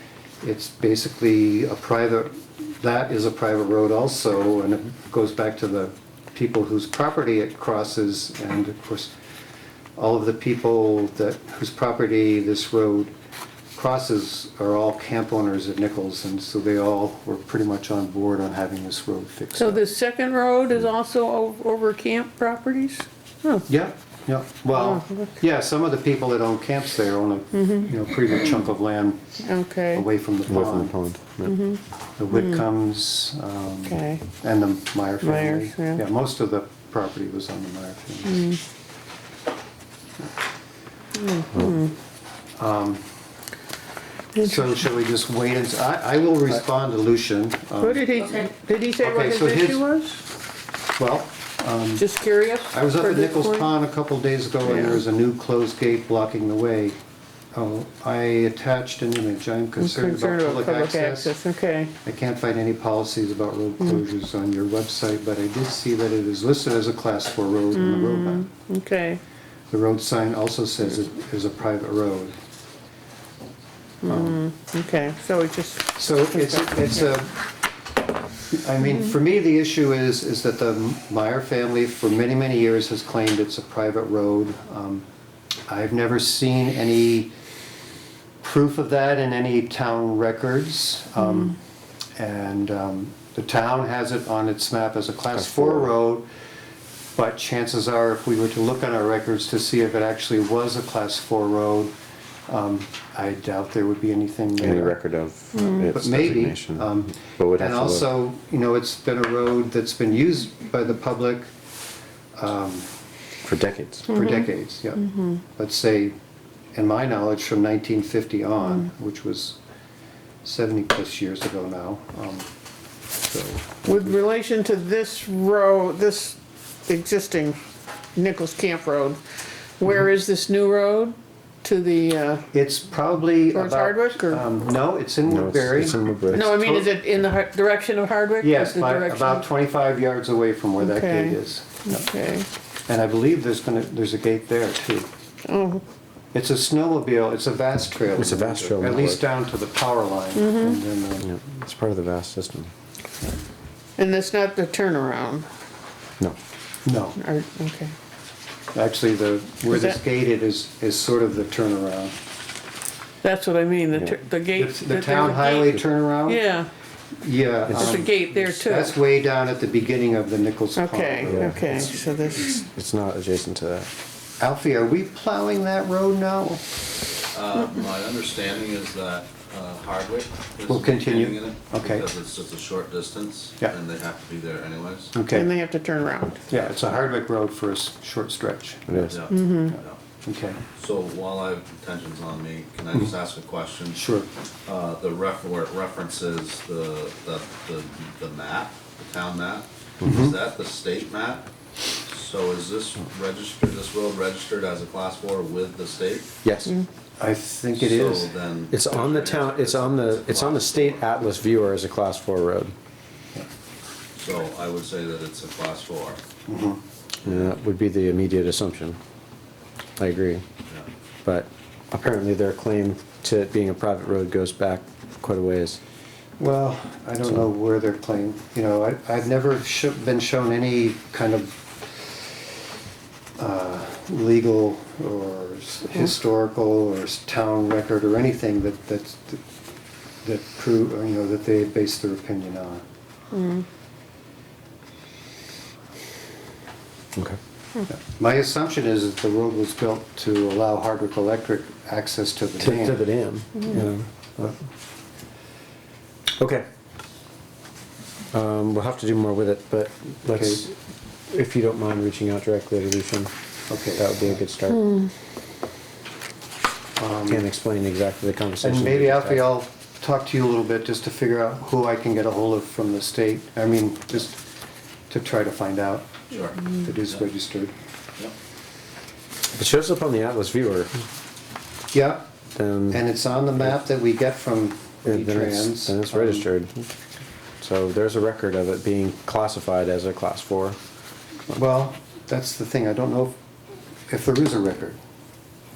it's basically a private, that is a private road also, and it goes back to the people whose property it crosses, and of course, all of the people that, whose property this road crosses are all camp owners at Nichols, and so they all were pretty much on board on having this road fixed. So the second road is also o- over camp properties? Huh, Yeah, yeah, well, Oh, look. Mm-hmm. yeah, some of the people that own camps there own a, you know, pretty good chunk of land okay, away from the away from the pond. pond. yeah. The Whitcombs, um, okay. and the Hmm. Meyer family. Myers, yeah. Yeah, most of the property was on the Meyer family. Hmm. um, So shall we just wait and, I, I will respond to Lucian. um, What did he, did he say what Okay, his so his- issue was? Well, Just curious? I was up for at this Nichols point? Pond a couple days ago and there was a new closed gate blocking the way. Oh, I attached an image, I am concerned about public access. Okay, I can't find any policies about road closures on your website, but I did see that it is listed as a class four road in the road map. okay, The road sign also says it is a private road. okay, so it just, So it's, it's a, I mean, for me, the issue is, is that the Meyer family for many, many years has claimed it's a private road. Um, I've never seen any proof of that in any town records. Um, And um, the town has it on its map as a class four road. But chances are, if we were to look on our records to see if it actually was a class four road, um, I doubt there would be anything there. Any record of uh, But its maybe. designation. um, But we'd have And to look. also, you know, it's been a road that's been used by the public For decades. Mm-hmm. for decades, yeah. Let's say, in my knowledge, from 1950 on, Mm. which was 70-plus years ago now. um, So, with relation to this road, this existing Nichols Camp Road, where Mm-hmm. is this new road? To the, uh, It's probably about... Towards Hardwick, or- um, No, it's in No, it's- Woodbury. it's in Woodbury. no, I mean, is it in the har- direction of Hardwick? Is Yes, the by- direction- about 25 yards away from where that Okay. gate is. Okay, And I believe there's gonna, there's a gate there too. oh, It's a snowmobile, it's a vast trail. It's a vast trail At least network. down to the power line. Mm-hmm. and then, uh, Yeah, it's part of the vast system. and that's not the turnaround, No. No, or, okay, actually, the, where Is this that- gated is, is sort of the turnaround. that's what I mean, the, tur- Yeah. the gate. It's that The there's town a gate. highway turnaround? Yeah, Yeah. there's a um, gate there too. That's way down at the beginning of the Nichols Pond. Okay, Road. okay, so this, It's not adjacent to that. Alfie, are we plowing that road now? Uh, My understanding is that uh, Hardwick is We'll continue. continuing it. Okay. Because it's just a short distance. Yeah. Mm, And they have to be there anyways. and Okay, they have to turn around. yeah, it's a Hardwick road for a s- short stretch. It is. Yeah, yeah. Okay, So while I have intentions on me, can I just ask a question? Mm-hmm. sure. Uh, The ref, where it references the, the, the- the map, the town map, Mm-hmm. is that the state map? So is this registered, this road registered as a class four with the state? Yes. I think it is. So then. It's on the town, it's on the, it's on the state atlas viewer as a class four road. So I would say that it's a class four. And that would be the immediate assumption. I agree. Yeah. But apparently their claim to it being a private road goes back quite a ways. Well, I don't know where they're playing, you know, I, I've never sho- been shown any kind of uh, legal or s- historical or s- town record or anything that, that's, that prove, you know, that they base their opinion on. Okay. My assumption is that the road was built to allow Hardwick Electric access to the To, to the dam. dam, yeah. but- Okay. Um, we'll have to do more with it, but let's, Okay. if you don't mind reaching out directly to Lucian, that Okay, Hmm. would be a good start. And explain exactly the conversation. Um, and we maybe just Alfie, had. I'll talk to you a little bit just to figure out who I can get a hold of from the state, I mean, just to try to find out. Sure. It is registered. Yep. If It shows up on the Atlas viewer, Yeah, then, and it's on the map that we get from then it's, V-Trans. then it's Um, registered. So there's a record of it being classified as a class four. Well, that's the thing, I don't know if- if there is a record.